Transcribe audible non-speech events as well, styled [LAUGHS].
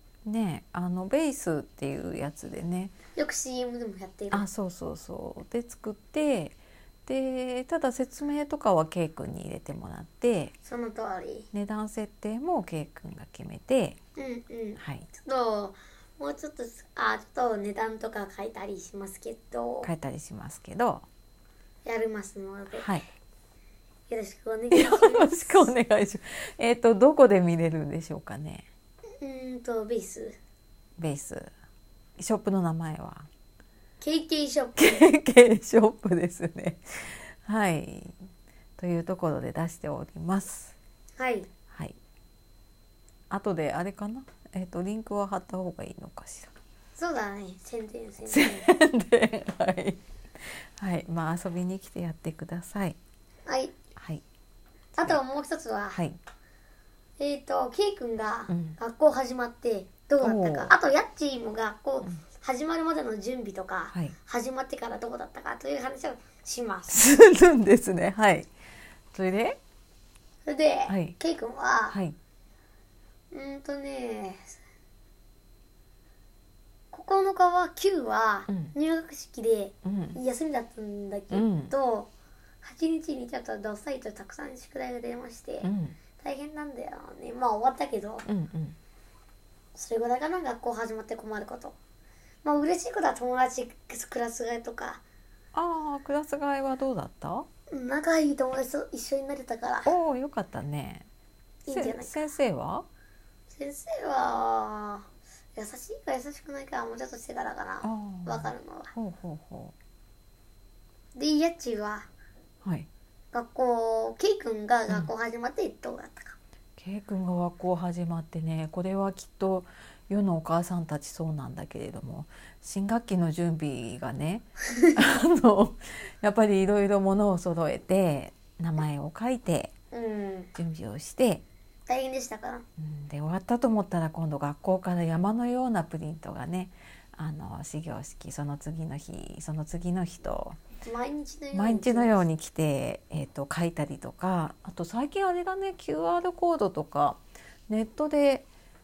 ねえあのベースっていうやつでねよく CM でもやってる。あそうそうそうで作ってでただ説明とかは K 君に入れてもらってその通り。値段設定も K 君が決めてうんうん。はいちょっと、もうちょっと、あ、ちょっと値段とか変えたりしますけど、変えたりしますけどやりますので、はいよろしくお願いしよます。ろしくお願いします。えっ、とどこで見れるんでしょうかね。うーんと、ベース。ベースショップの名前は KK ショップ KK ショップですね。はい。というところで出しております。はいはい。後であれかな。えっ、とリンクは貼った方がいいのかしら。そうだね宣伝宣伝 [LAUGHS] で、はい。はい。まあ遊びに来てやってください。はいはいあともう一つは、はい。えっ、と K 君がうん学校始まってどうだったか、おーあとやっちーも学校始まるまでの準備とか、はい始まってからどうだったかという話をしますするんですね。はい。それで、それで、はけいい、K 君は、はい。うーんとね9日は9はうん入学式でうん。休みだったんだけど、うん8日にちょっとどっさりとたくさん宿題が出まして、うん。大変なんだよねまあ終わったけどうんうん。それぐらいかな学校始まって困ることまあ嬉しいことは友達クラス替えとかああクラス替えはどうだった？仲いい友達と一緒になれたからおおよかったね。いいんじゃないせ先生は？先生は優しいか優しくないかはもうちょっとしてからかあなー分かるのはほうほうほでやっちーはう。はい。学校ケイ君が学校始まってどうだったか、ケイ君が学校始まってねこれはきっと世のお母さんたちそうなんだけれども新学期の準備がね [LAUGHS] あのやっぱりいろいろものを揃えて名前を書いてうん準備をして大変でしたからうんで終わったと思ったら今度学校から山のようなプリントがねあの始業式その次の日その次の日と毎日のように毎日のように来て、えー、と書いたりとかあと最近あれだね QR コードとかネットで